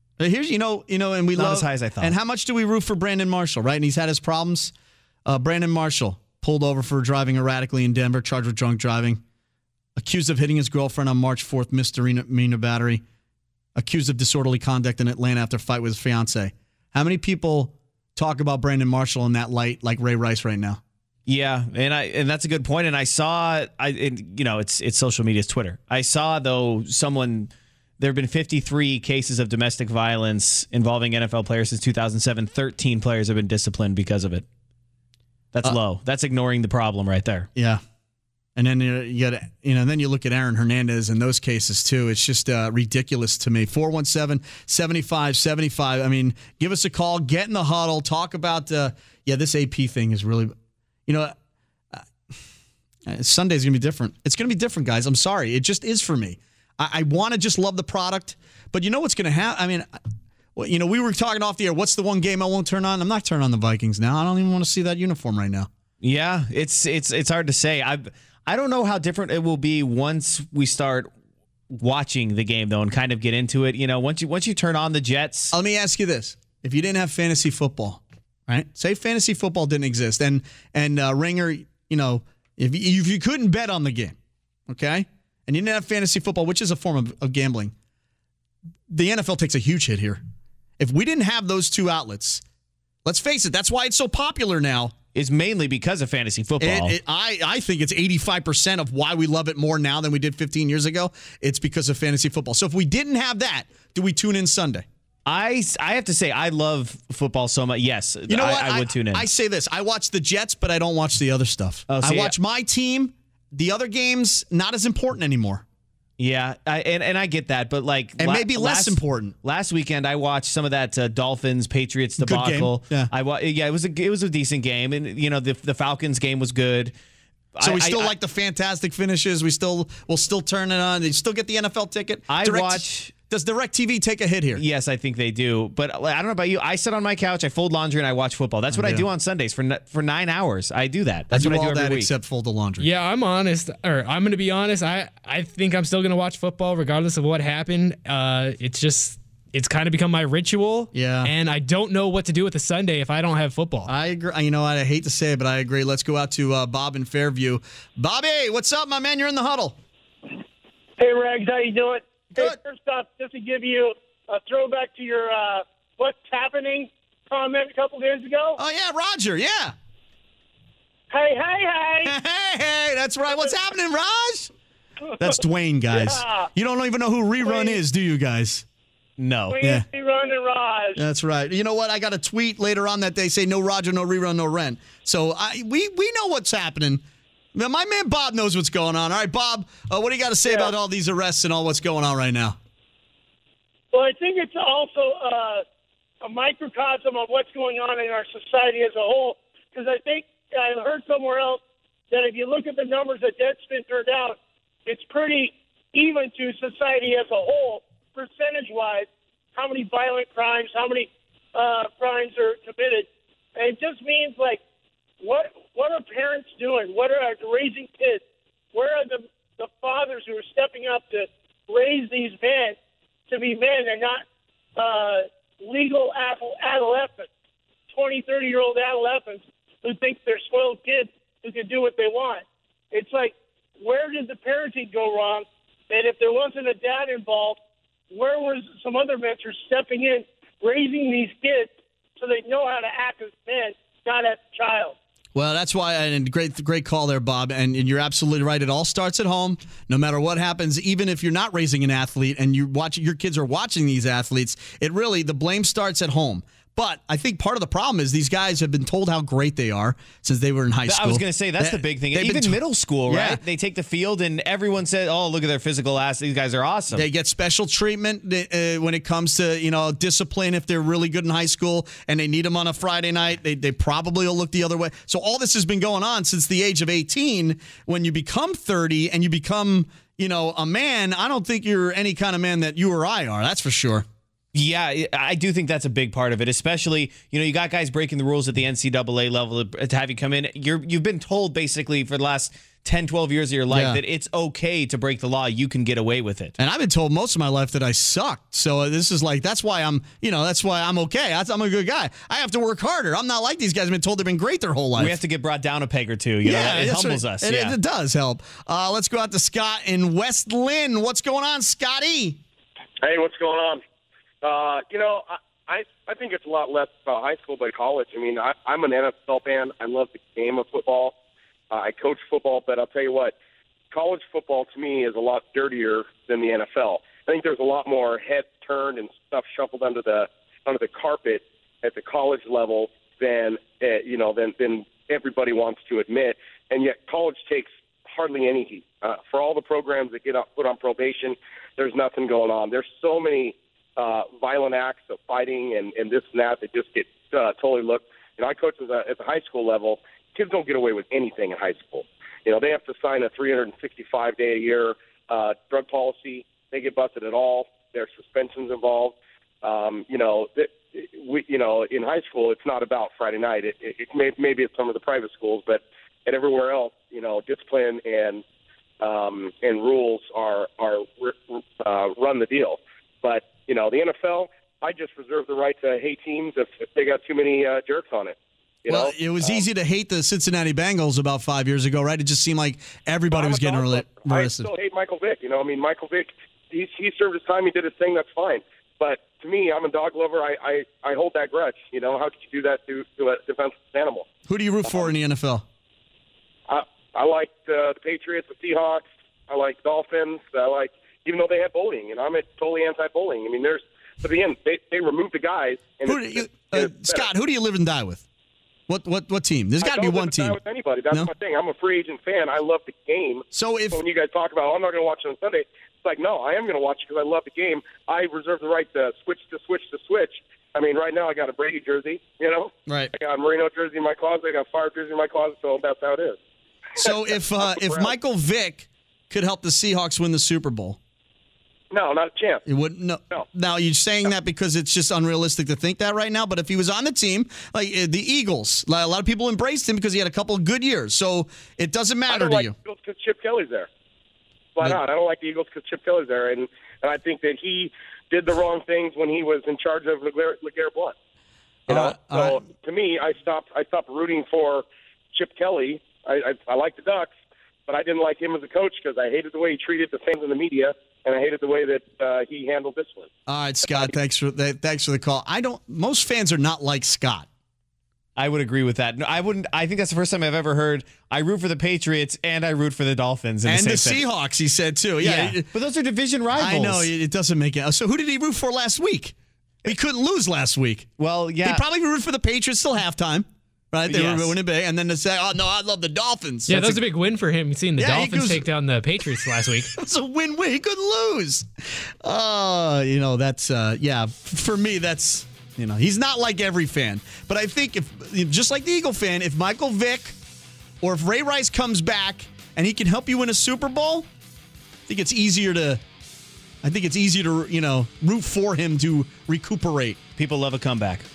Here's you know you know, and we Not love as high as I thought. And how much do we root for Brandon Marshall? Right, and he's had his problems. Uh, Brandon Marshall pulled over for driving erratically in Denver, charged with drunk driving. Accused of hitting his girlfriend on March 4th, misdemeanor battery. Accused of disorderly conduct in Atlanta after a fight with his fiance. How many people talk about Brandon Marshall in that light, like Ray Rice right now? Yeah, and I and that's a good point. And I saw, I and, you know, it's it's social media, it's Twitter. I saw though someone. There have been 53 cases of domestic violence involving NFL players since 2007. 13 players have been disciplined because of it. That's Uh, low. That's ignoring the problem right there. Yeah. And then you got you know, then you look at Aaron Hernandez in those cases too. It's just uh, ridiculous to me. 417-7575. I mean, give us a call, get in the huddle, talk about uh yeah, this AP thing is really you know, uh, Sunday's going to be different. It's going to be different, guys. I'm sorry. It just is for me. I, I want to just love the product, but you know what's going to happen? I mean, well, you know, we were talking off the air. What's the one game I won't turn on? I'm not turning on the Vikings now. I don't even want to see that uniform right now. Yeah, it's it's it's hard to say. I I don't know how different it will be once we start watching the game though and kind of get into it. You know, once you once you turn on the Jets, Let me ask you this: If you didn't have fantasy football, right? Say fantasy football didn't exist, and and uh, Ringer, you know, if you, if you couldn't bet on the game, okay, and you didn't have fantasy football, which is a form of, of gambling, the NFL takes a huge hit here. If we didn't have those two outlets, let's face it, that's why it's so popular now. Is mainly because of fantasy football. It, it, I, I think it's 85% of why we love it more now than we did 15 years ago. It's because of fantasy football. So if we didn't have that, do we tune in Sunday? I, I have to say I love football so much. Yes, You know I, what? I would tune in. I say this: I watch the Jets, but I don't watch the other stuff. Oh, I see, watch my team. The other games not as important anymore, yeah, I, and and I get that, but like and la- maybe less last- important. Last weekend, I watched some of that uh, Dolphins Patriots debacle. Yeah. I wa- yeah, it was a it was a decent game, and you know the the Falcons game was good. So I- we still I- like the fantastic finishes. We still we'll still turn it on. They still get the NFL ticket. I watch- Does Directv take a hit here? Yes, I think they do. But I don't know about you. I sit on my couch, I fold laundry, and I watch football. That's what I do on Sundays for for nine hours. I do that. I That's do what I all do every that week. except fold the laundry. Yeah, I'm honest, or I'm going to be honest. I, I think I'm still going to watch football regardless of what happened. Uh, it's just, it's kind of become my ritual. Yeah. And I don't know what to do with a Sunday if I don't have football. I agree. You know. I hate to say it, but I agree. Let's go out to uh, Bob in Fairview. Bobby, what's up, my man? You're in the huddle. Hey, Rags, how you doing? Hey, Good. first off, just to give you a throwback to your uh, "What's Happening" comment a couple days ago. Oh yeah, Roger. Yeah. Hey, hey, hey! Hey, hey, that's right. What's happening, Raj? That's Dwayne, guys. Yeah. You don't even know who Rerun Dwayne. is, do you guys? No. We Yeah. yeah. run and Raj. That's right. You know what? I got a tweet later on that day say no Roger, no rerun, no rent. So I we we know what's happening. Now, my man Bob knows what's going on. All right, Bob, uh, what do you got to say Yeah. about all these arrests and all what's going on right now? Well, I think it's also uh, a microcosm of what's going on in our society as a whole. Because I think I heard somewhere else that if you look at the numbers that Deadspin turned out, it's pretty even to society as a whole, percentage wise, how many violent crimes, how many uh, crimes are committed. And it just means like, what what are parents doing? What are raising kids? Where are the the fathers who are stepping up to raise these men to be men and not uh, legal adol- adolescents, 20, 30 year old adolescents who think they're spoiled kids who can do what they want. It's like, where did the parenting go wrong? And if there wasn't a dad involved, where was some other mentors stepping in, raising these kids so they know how to act as men, not as a child? Well, that's why, and great, great call there, Bob. And, and you're absolutely right. It all starts at home. No matter what happens, even if you're not raising an athlete and you watch your kids are watching these athletes, it really the blame starts at home. But I think part of the problem is these guys have been told how great they are since they were in high school. I was going to say that's They- the big thing. Even t- middle school, Yeah. right? They take the field and everyone says, "Oh, look at their physical ass. These guys are awesome." They get special treatment uh, when it comes to you know discipline if they're really good in high school and they need them on a Friday night. They, they probably will look the other way. So all this has been going on since the age of 18. When you become 30 and you become you know a man, I don't think you're any kind of man that you or I are. That's for sure. Yeah, I do think that's a big part of it. Especially, you know, you got guys breaking the rules at the NCAA level to have you come in. You're you've been told basically for the last 10, 12 years of your life Yeah. that it's okay to break the law. You can get away with it. And I've been told most of my life that I sucked. So this is like that's why I'm you know that's why I'm okay. I'm a good guy. I have to work harder. I'm not like these guys. I've been told they've been great their whole life. We have to get brought down a peg or two. You know, it humbles what- us. It, yeah. it does help. Uh, let's go out to Scott in West Linn. What's going on, Scotty? Hey, what's going on? Uh, you know, I, I I think it's a lot less about high school but college. I mean, I, I'm an NFL fan. I love the game of football. Uh, I coach football, but I'll tell you what, college football to me is a lot dirtier than the NFL. I think there's a lot more heads turned and stuff shuffled under the under the carpet at the college level than uh, you know than than everybody wants to admit. And yet, college takes hardly any heat. Uh, for all the programs that get put on probation, there's nothing going on. There's so many uh, violent acts of fighting and, and this and that that just get uh, totally looked. You know, I coach at the, at the high school level. Kids don't get away with anything in high school. You know, they have to sign a 365 day a year uh, drug policy. They get busted at all. There's suspensions involved. Um, you know, that we, you know, in high school, it's not about Friday night. It, it, it may, maybe at some of the private schools, but at everywhere else, you know, discipline and um, and rules are are uh, run the deal. But you know, the NFL, I just reserve the right to hate teams if, if they got too many uh, jerks on it. You well, know? it was Um, easy to hate the Cincinnati Bengals about five years ago, right? It just seemed like everybody was getting lover. I arrested. still hate Michael Vick. You know, I mean, Michael Vick, he, he served his time. He did his thing. That's fine. But to me, I'm a dog lover. I, I, I hold that grudge. You know, how could you do that to, to a defenseless animal? Who do you root for in the NFL? I, I like the, the Patriots, the Seahawks. I like Dolphins. I like, even though they have bullying, and I'm totally anti-bullying. I mean, there's, but again, they, they removed the guys. And Who do you, uh. Scott, who do you live and die with? What what what team? There's got to be one live and die team. With anybody, that's No? my thing. I'm a free agent fan. I love the game. So if when you guys talk about, oh, I'm not going to watch it on Sunday, it's like, no, I am going to watch it because I love the game. I reserve the right to switch to switch to switch. I mean, right now I got a Brady jersey, you know. Right. I got a Marino jersey in my closet. I got a Fire jersey in my closet. So that's how it is. So if uh, if Michael Vick could help the Seahawks win the Super Bowl, No, not a chance. it wouldn't. No. Now you're saying that because it's just unrealistic to think that right now. But if he was on the team, like uh, the Eagles, like, a lot of people embraced him because he had a couple of good years. So it doesn't I matter don't to like you. because Chip Kelly's there. Why But- not? I don't like the Eagles because Chip Kelly's there, and and I think that he did the wrong things when he was in charge of LeGarrette, LeGarrette Blunt. You know, Uh, so to me, I stopped. I stopped rooting for Chip Kelly. I, I, I like the Ducks, but I didn't like him as a coach because I hated the way he treated the fans and the media, and I hated the way that uh, he handled this one. All right, Scott. Thanks for that. Thanks for the call. I don't. Most fans are not like Scott. I would agree with that. No, I wouldn't. I think that's the first time I've ever heard. I root for the Patriots and I root for the Dolphins in and the, the same sentence. Seahawks, he said too. Yeah, Yeah, but those are division rivals. I know it it doesn't make it. So who did he root for last week? He couldn't lose last week. Well, yeah. He probably rooted for the Patriots till halftime, right? They Yes. were winning big, and then to say, "Oh no, I love the Dolphins." Yeah, That's that was a big win for him seeing the Yeah, he Dolphins goes- take down the Patriots last week. It's a win-win. He couldn't lose. Uh, you know, that's uh yeah, for me that's you know, he's not like every fan. But I think if just like the Eagle fan, if Michael Vick or if Ray Rice comes back and he can help you win a Super Bowl, I think it's easier to I think it's easier to, you know, root for him to recuperate. People love a comeback.